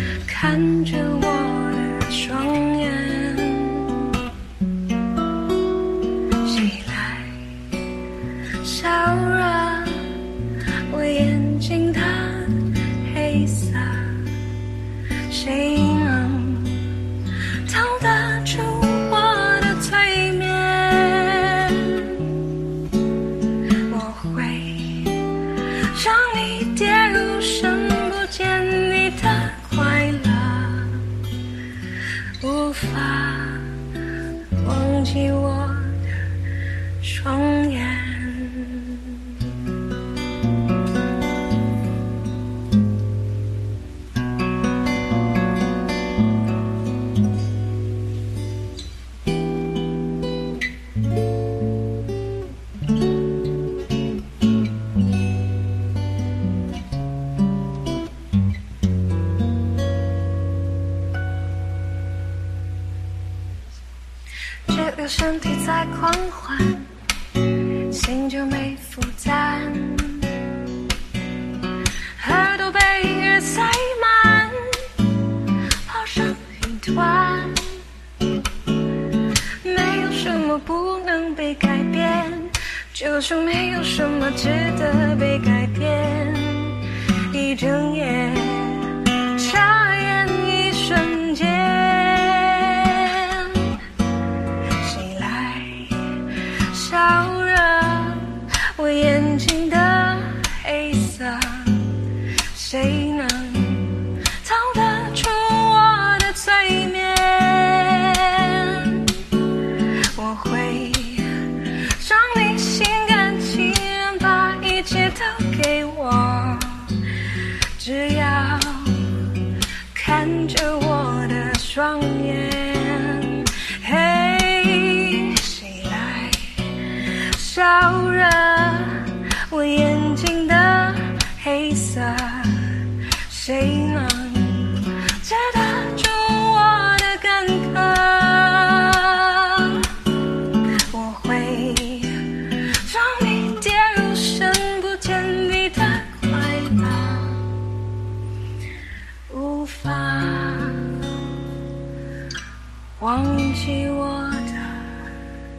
看着我的双眼。谁来烧热我眼睛的黑色？谁能？逃得出我的催眠，我会让你跌入深不见底的快乐，无法忘记我的双眼。这个身体在狂欢，心就没负担。耳朵被音乐塞满，跑上云端。没有什么不能被改变，就是没有什么值得被改变。一睁眼，眨眼一瞬间。谁来烧热我眼睛的黑色？谁能逃得出我的催眠？我会让你心甘情愿把一切都给我，只要看着我的双眼。嘿，谁来烧热我眼睛的黑色？谁能遮得住我的干渴？我会让你跌入深不见底的快乐，无法。忘记我的